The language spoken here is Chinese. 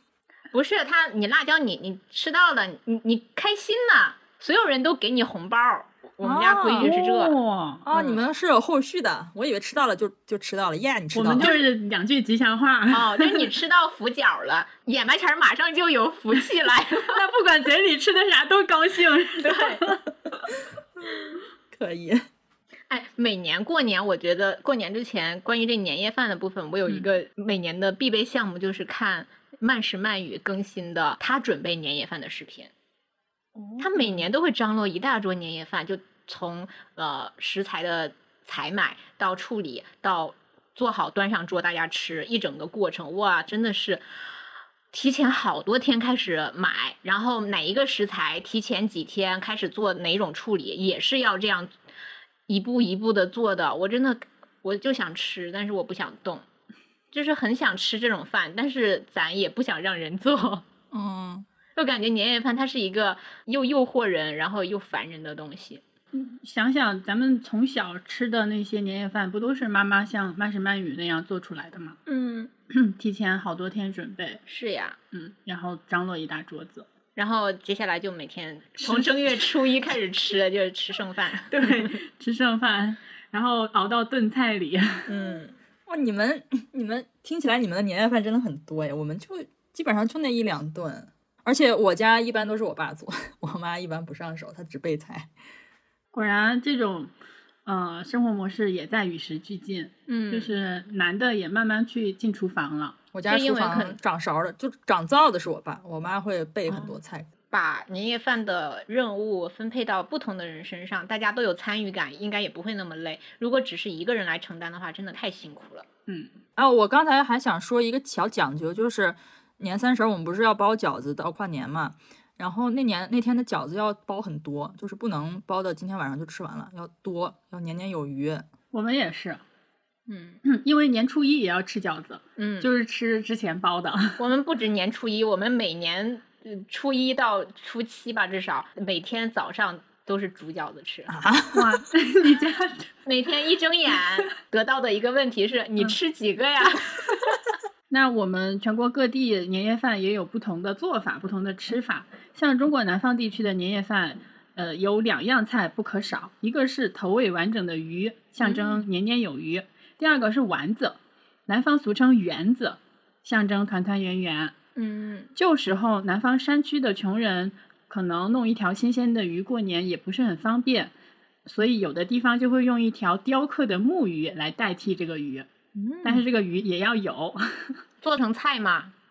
不是他，你辣椒你你吃到了，你你开心了，所有人都给你红包。我们家规矩是这，哦哦，嗯你们是有后续的，我以为吃到了就就吃到了，耶，你吃我到们了就。是两句吉祥话。哦，就是你吃到福角了，眼巴前儿马上就有福气来了。 那不管嘴里吃的啥都高兴，对，可以，哎，每年过年，我觉得过年之前关于这年夜饭的部分，我有一个每年的必备项目，就是看慢食慢语更新的他准备年夜饭的视频。他每年都会张罗一大桌年夜饭，就从呃食材的采买到处理到做好端上桌大家吃一整个过程，哇，真的是提前好多天开始买，然后哪一个食材提前几天开始做哪种处理，也是要这样一步一步的做的。我真的我就想吃，但是我不想动，就是很想吃这种饭，但是咱也不想让人做。 嗯，就感觉年夜饭它是一个又诱惑人，然后又烦人的东西。 想想咱们从小吃的那些年夜饭，不都是妈妈像慢食慢语那样做出来的吗？ 嗯，提前好多天准备，是呀。嗯，然后张罗一大桌子。然后接下来就每天从正月初一开始吃，就是吃剩饭。对， 吃剩饭，然后熬到炖菜里。嗯，哇，你们你们听起来你们的年夜饭真的很多呀，我们就基本上就那一两顿，而且我家一般都是我爸做， 我妈一般不上手，她只备菜。果然，这种呃生活模式也在与时俱进， 嗯就是男的也慢慢去进厨房了。我家就因厨为可房能掌勺的，就掌灶的是我爸，我妈会备哦很多菜。把年夜饭的任务分配到不同的人身上，大家都有参与感，应该也不会那么累。如果只是一个人来承担的话，真的太辛苦了。嗯，啊，我刚才还想说一个小讲究，就是年三十儿我们不是要包饺子到跨年嘛，然后那年那天的饺子要包很多，就是不能包到今天晚上就吃完了，要多，要年年有余。我们也是， 嗯因为年初一也要吃饺子，嗯，就是吃之前包的。我们不止年初一，我们每年呃初一到初七吧，至少每天早上都是煮饺子吃。哇， 你家每天一睁 眼得到的一个问题是你吃几个 呀？那我们全国各地年夜饭也有不同的做法、不同的吃法。像中国南方地区的年夜饭，呃，有两样菜不可少，一个是头尾完整的鱼，象征年年有余；第二个是丸子，南方俗称圆子，象征团团圆圆。嗯，旧时候，南方山区的穷人可能弄一条新鲜的鱼过年也不是很方便，所以有的地方就会用一条雕刻的木鱼来代替这个鱼，嗯但是这个鱼也要有，做成菜嘛，